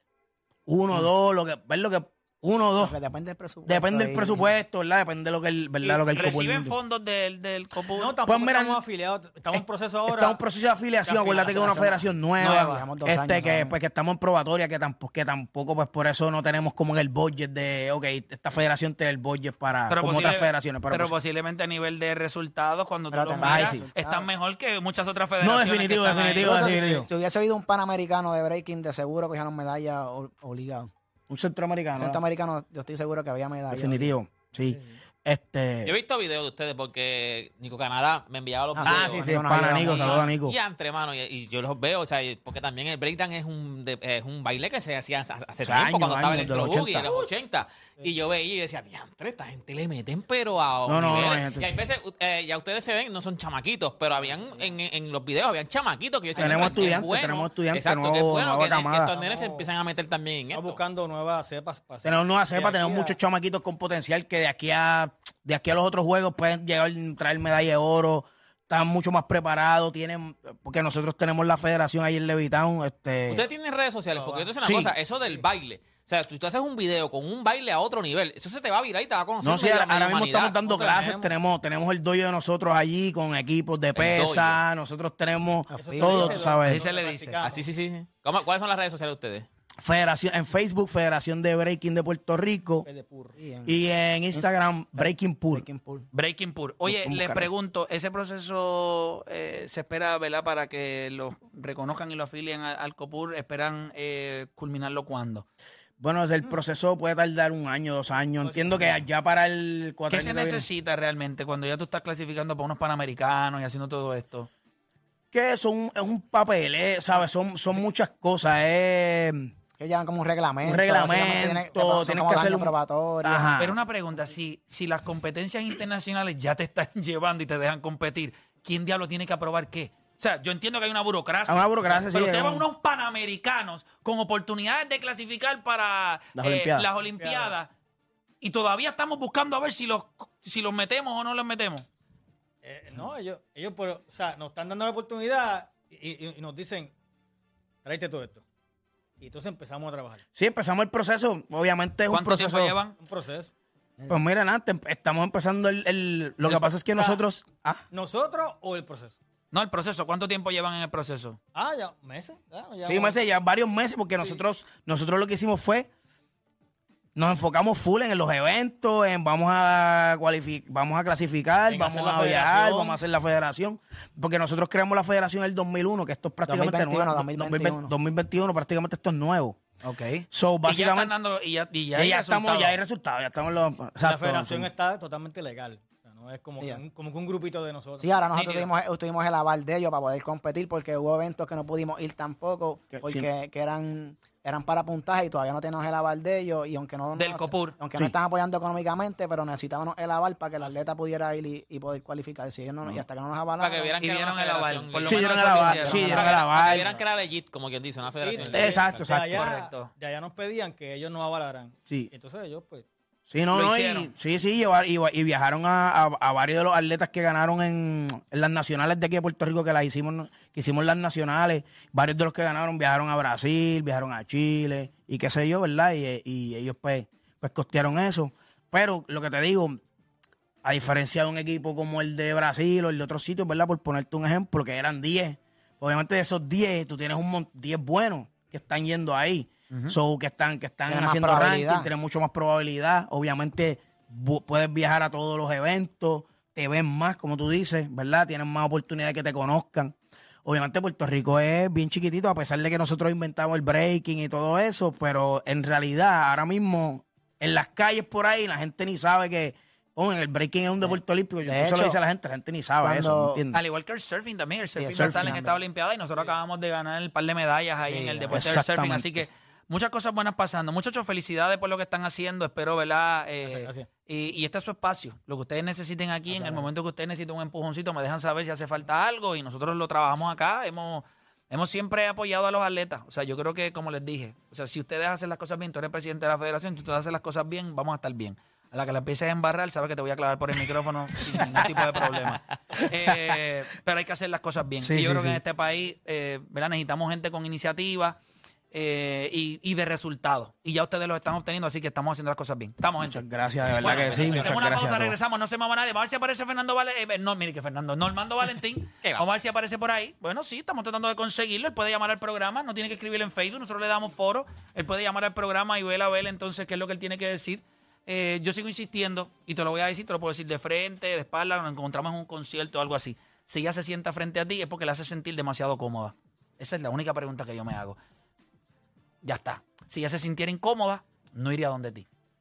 uno, dos, lo que, ver lo que, uno, dos. Porque depende del presupuesto. Mm. Depende del y- presupuesto, ¿verdad? Depende de lo que el, ¿verdad? Lo que el Reciben copo- fondos del, del Copu- No, tampoco mira, estamos afiliados, estamos en proceso ahora. Está un proceso de afiliación, De acuérdate que es una federación afiliación. nueva, Nueva, llevamos dos este años que, Ah. solamente. pues, que estamos en probatoria, que tampoco, que tampoco, pues por eso no tenemos como en el budget de, ok, esta federación tiene el budget para, Pero Ah, como posible- otras federaciones, pero, pero pues, posiblemente a nivel de resultados, cuando Pero tú lo te vas a miras, decir. están mejor que muchas otras federaciones. definitivo, que están ahí. definitivo. Incluso, Sí, si- digo. Si hubiese habido un panamericano de breaking, de seguro que ganaron medalla ol- obligado. un centroamericano, ¿verdad? Centroamericano, yo estoy seguro que había medalla. definitivo, sí, Yo he este, visto videos de ustedes porque Nico Canadá me enviaba los ah, videos. sí, Nico, sí, Nico, pana Nico, Nico, Nico. saludos a Nico, Y entre mano, y, y yo los veo, o sea, y- porque también el breakdance es un, de- es un baile que se hacía hace hace Hace tiempo, años, cuando estaba años, de en el los Boogie, en 80. los 80. Y yo veía y decía, diantre, esta gente le meten, pero a. No, no, no, niveles". hay gente- Y hay veces, u- eh, ya ustedes se ven, no son chamaquitos, pero habían en, en los videos, habían chamaquitos que yo decía, Tenemos "Diantre, qué estudiantes, tenemos estudiantes exacto, qué nuevos, bueno nueva que, que camada". estos nenes se empiezan a meter también en Estamos esto. buscando nuevas cepas. para hacer- tenemos nueva de cepa, aquí tenemos a- muchos chamaquitos con potencial que de aquí a, de aquí a los otros juegos pueden llegar a traer medalla de oro, están mucho más preparados, tienen, porque nosotros tenemos la federación ahí en Levitown, este. Ustedes tienen redes sociales, porque yo te Sí. digo una cosa, eso del baile. O sea, tú, tú haces un video con un baile a otro nivel, eso se te va a virar y te va a conocer. No, sí, media- ahora, media ahora mismo humanidad. estamos dando No clases, tenemos. tenemos, tenemos el doyo de nosotros allí con equipos de pesa, nosotros tenemos Eso se todo, dice, tú lo- sabes. Ese lo le que dice. practicamos. Así, Ah, sí, sí. sí. ¿Cómo- ¿Cuáles son las redes sociales de ustedes? Federación, en Facebook, Federación de Breaking de Puerto Rico de purro. Y en- y en Instagram, Breaking Pool. Breaking Pool. Breaking Pur. Oye, Busca- les búscalo. pregunto, ese proceso eh, se espera, ¿verdad? Para que lo reconozcan y lo afilien a- al Copur, esperan eh, culminarlo cuándo. Bueno, el proceso puede tardar un año, dos años. Entiendo que ya para el cuatro ¿Qué años se que viene- necesita realmente cuando ya tú estás clasificando para unos panamericanos y haciendo todo esto? Que son, es un papel, eh, ¿sabes? Son, son muchas cosas. Eh. Que llevan como un reglamento. Un reglamento, básicamente tiene- tienes son que como dos hacer años un- probatorio. Ajá. Pero una pregunta, si, si las competencias internacionales ya te están llevando y te dejan competir, ¿quién diablo tiene que aprobar qué? O sea, yo entiendo que hay una burocracia. Hay Ah, una burocracia, sí, Pero usted hay va a un- unos panamericanos con oportunidades de clasificar para Las eh, Olimpiadas. las Olimpiadas, Y todavía estamos buscando a ver si los, si los metemos o no los metemos. Eh, no, ellos, ellos por- o sea, nos están dando la oportunidad y, y- y nos dicen, tráete todo esto. Y entonces empezamos a trabajar. Sí, empezamos el proceso. Obviamente es un ¿Cuánto proceso. tiempo llevan? Un proceso. Pues mira, nada, te- estamos empezando el, el- Lo que El- pasa es que ah. nosotros. Ah. ¿Nosotros o el proceso? No, el proceso. ¿Cuánto tiempo llevan en el proceso? Ah, ya, meses. ya, ya Sí, vamos. meses, ya varios meses, porque nosotros, nosotros lo que hicimos fue, nos enfocamos full en los eventos, en vamos a cualific- vamos a clasificar, En vamos hacer la a viajar, federación. vamos a hacer la federación, porque nosotros creamos la federación en el 2001, que esto es prácticamente 2021, nuevo, 2021. 2021, prácticamente esto es nuevo. Ok. So, Y ya están básicamente, dando... Y ya, y ya, ya hay ya estamos, resultados. ya hay resultados, ya estamos en los... La exacto, federación sí. está totalmente legal. O sea, no es como, Sí, que ya. un, como que un grupito de nosotros. Sí, ahora nosotros Nítido. tuvimos, tuvimos el aval de ellos para poder competir porque hubo eventos que no pudimos ir tampoco Que porque sí. que eran eran para puntaje y todavía no tenemos el aval de ellos y aunque no Del no- Copur. aunque Sí. Ah, no están apoyando económicamente pero necesitábamos el aval para que el atleta pudiera ir y, y poder cualificar si ellos no, y hasta que no nos avalaron Para que vieran Y que era dieron una el aval. federación Por lo Sí, menos dieron el eso aval, hicieron. Ah, sí, dieron el para, que- para aval. que vieran que era legit, como quien dice, una Sí, federación. de Exacto, allá- exacto. De allá nos pedían que ellos nos avalaran. Sí. Entonces ellos, pues, Sí, no, Lo no, y, hicieron. sí, sí, llevar- y, y viajaron a, a- a varios de los atletas que ganaron en, en las nacionales de aquí de Puerto Rico, que las hicimos, que hicimos las nacionales. Varios de los que ganaron viajaron a Brasil, viajaron a Chile y qué sé yo, ¿verdad? Y, y ellos pues, pues costearon eso. Pero lo que te digo, a diferencia de un equipo como el de Brasil o el de otros sitios, ¿verdad? Por ponerte un ejemplo, que eran 10. Obviamente de esos 10, tú tienes un mon- 10 buenos que están yendo ahí. So, que están, que están Tienen más haciendo probabilidad. ranking, tienes mucho más probabilidad. Obviamente bu- puedes viajar a todos los eventos, te ven más, como tú dices, ¿verdad? Tienes más oportunidad de que te conozcan. Obviamente Puerto Rico es bien chiquitito, a pesar de que nosotros inventamos el breaking y todo eso, pero en realidad ahora mismo en las calles por ahí la gente ni sabe que oh, en el breaking es un deporte olímpico. Yo de eso hecho, lo dice a la gente, la gente ni sabe cuando- eso, ¿me entiendes? Al igual que el surfing también, el surfing, el no surfing está en también. esta Olimpiada y nosotros acabamos de ganar el par de medallas ahí en el deporte del surfing. exactamente. Así que muchas cosas buenas pasando. Muchachos, felicidades por lo que están haciendo. Espero, ¿verdad? Eh, Y, y este es su espacio. Lo que ustedes necesiten aquí, en el momento que ustedes necesiten un empujoncito, me dejan saber si hace falta algo y nosotros lo trabajamos acá. Hemos. Hemos siempre apoyado a los atletas. O sea, yo creo que, como les dije, o sea, si ustedes hacen las cosas bien, tú eres presidente de la federación, si ustedes hacen las cosas bien, vamos a estar bien. A la que la empieces a embarrar, sabes que te voy a clavar por el micrófono sin ningún tipo de problema. Eh, pero hay que hacer las cosas bien. Sí, Y sí, yo creo que sí. en este país, eh, ¿verdad? Necesitamos gente con iniciativa eh, y, y de resultados. Y ya ustedes los están obteniendo, así que estamos haciendo las cosas bien. Estamos, gente. Gracias, de verdad Bueno, que sí. hacemos Muchas una gracias. pausa, a todos. regresamos, no se mueva nadie. Vamos a ver si aparece Fernando Valentín. no, mire que Fernando, Normando Valentín. Vamos a ver si aparece por ahí. Bueno, sí, estamos tratando de conseguirlo. Él puede llamar al programa, no tiene que escribirlo en Facebook, nosotros le damos foro. Él puede llamar al programa y ver a ver entonces qué es lo que él tiene que decir. Eh, yo sigo insistiendo y te lo voy a decir, te lo puedo decir de frente, de espalda, nos encontramos en un concierto o algo así. Si ella se sienta frente a ti es porque la hace sentir demasiado cómoda. Esa es la única pregunta que yo me hago. Ya está. Si ella se sintiera incómoda, no iría donde ti.